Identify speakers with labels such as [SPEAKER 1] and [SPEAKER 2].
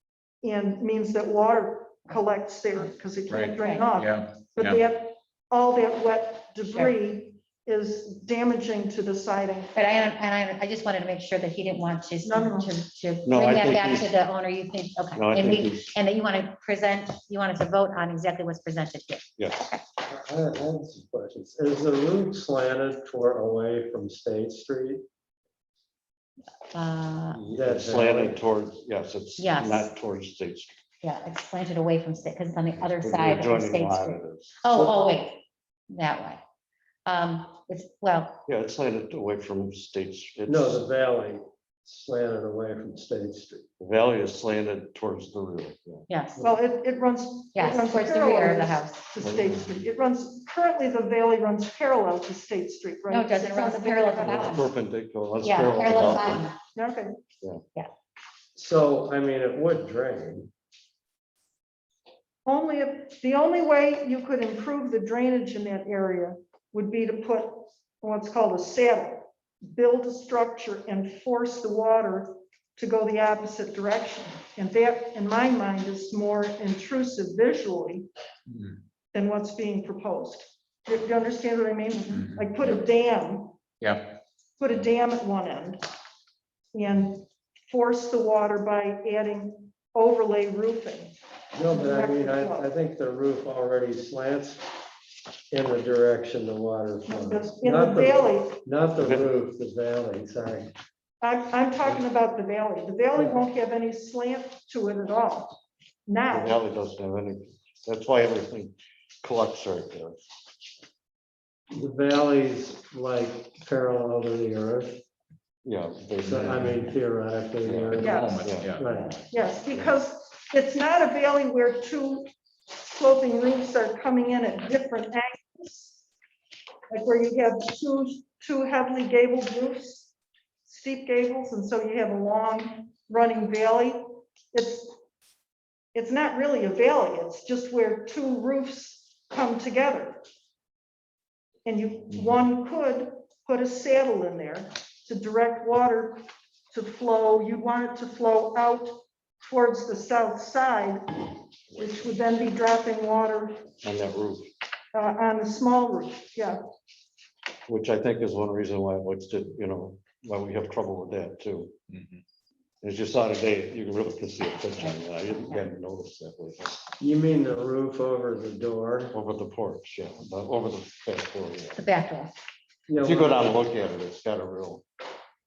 [SPEAKER 1] and means that water collects there because it
[SPEAKER 2] Right.
[SPEAKER 1] can't drain off.
[SPEAKER 2] Yeah,
[SPEAKER 1] But
[SPEAKER 2] yeah.
[SPEAKER 1] that, all that wet debris is damaging to the siding.
[SPEAKER 3] but I, and I, I just wanted to make sure that he didn't want to,
[SPEAKER 1] No, no.
[SPEAKER 3] to, to
[SPEAKER 4] No,
[SPEAKER 3] bring
[SPEAKER 4] I
[SPEAKER 3] that
[SPEAKER 4] think
[SPEAKER 3] back
[SPEAKER 4] he's-
[SPEAKER 3] to the owner, you think, okay.
[SPEAKER 4] No, I
[SPEAKER 3] And
[SPEAKER 4] think
[SPEAKER 3] we,
[SPEAKER 4] he's-
[SPEAKER 3] and that you want to present, you want us to vote on exactly what's presented here.
[SPEAKER 5] I I have some questions. Is the roof slanted toward away from State Street?
[SPEAKER 3] Uh,
[SPEAKER 5] That
[SPEAKER 4] It's slanted towards, yes, it's
[SPEAKER 3] Yes.
[SPEAKER 4] not towards State Street.
[SPEAKER 3] Yeah, it's slanted away from state, because it's on the other
[SPEAKER 4] It's the
[SPEAKER 3] side of
[SPEAKER 4] adjoining
[SPEAKER 3] State
[SPEAKER 4] lot
[SPEAKER 3] Street.
[SPEAKER 4] it is.
[SPEAKER 3] Oh, oh, wait, that way. Um, it's, well,
[SPEAKER 4] Yeah, it's slanted away from State. Street.
[SPEAKER 5] No, the valley slanted away from State Street.
[SPEAKER 4] The Valley is slanted towards the rear. yeah.
[SPEAKER 3] yes,
[SPEAKER 1] Well, it, it runs. it
[SPEAKER 3] yes,
[SPEAKER 1] runs
[SPEAKER 3] towards the rear of the
[SPEAKER 1] parallel
[SPEAKER 3] house.
[SPEAKER 1] To State Street. It runs, currently the valley runs parallel to State Street, right?
[SPEAKER 3] No, it doesn't. It runs parallel to the house.
[SPEAKER 4] It's Perpendicular. let's
[SPEAKER 3] Yeah,
[SPEAKER 4] parallel
[SPEAKER 3] parallel
[SPEAKER 4] about
[SPEAKER 3] line.
[SPEAKER 4] it.
[SPEAKER 1] Okay.
[SPEAKER 5] So, I mean, it would drain.
[SPEAKER 1] Only, if the only way you could improve the drainage in that area would be to put what's called a saddle. Build a structure and force the water to go the opposite direction. And that, in my mind, is more intrusive visually
[SPEAKER 2] Mhm.
[SPEAKER 1] than what's being proposed. Do you understand what I mean? Like put a dam,
[SPEAKER 2] mm-hmm. Yeah,
[SPEAKER 1] put a dam at one end and force the water by adding overlay roofing.
[SPEAKER 5] No, but I mean, I, I think the roof already slants in the direction the water flows.
[SPEAKER 1] In the
[SPEAKER 5] Not
[SPEAKER 1] valley,
[SPEAKER 5] Not the roof, the valley, sorry.
[SPEAKER 1] I'm, I'm talking about the valley. The valley won't have any slant to it at all.
[SPEAKER 4] The
[SPEAKER 1] Now,
[SPEAKER 4] valley doesn't have any, that's why everything collects right there.
[SPEAKER 5] The valley's like parallel to the earth,
[SPEAKER 4] Yeah.
[SPEAKER 5] so I
[SPEAKER 4] basically.
[SPEAKER 5] mean theoretically.
[SPEAKER 4] Yeah.
[SPEAKER 5] they're-
[SPEAKER 1] Yeah.
[SPEAKER 2] moment,
[SPEAKER 4] Yeah.
[SPEAKER 2] yeah.
[SPEAKER 5] Right.
[SPEAKER 1] yes, because it's not a valley where two sloping roofs are coming in at different angles. Like where you have two, two heavily gabled roofs, steep gables, and so you have a long running valley. It's, it's not really a valley. It's just where two roofs come together. And you, one could put a saddle in there to direct water to flow. You want it to flow out towards the south side, which would then be dropping water
[SPEAKER 4] On that roof,
[SPEAKER 1] uh, on the small roof, yeah.
[SPEAKER 4] which I think is one reason why what's did, you know, why we have trouble with that too.
[SPEAKER 2] Mhm.
[SPEAKER 4] As you saw today, you really can see a picture. of it. I didn't even notice that was
[SPEAKER 5] You mean the roof over the door?
[SPEAKER 4] over the porch, yeah, but over the back door. yeah.
[SPEAKER 3] The back door.
[SPEAKER 5] Yeah,
[SPEAKER 4] If you go down and look at it, it's got a real.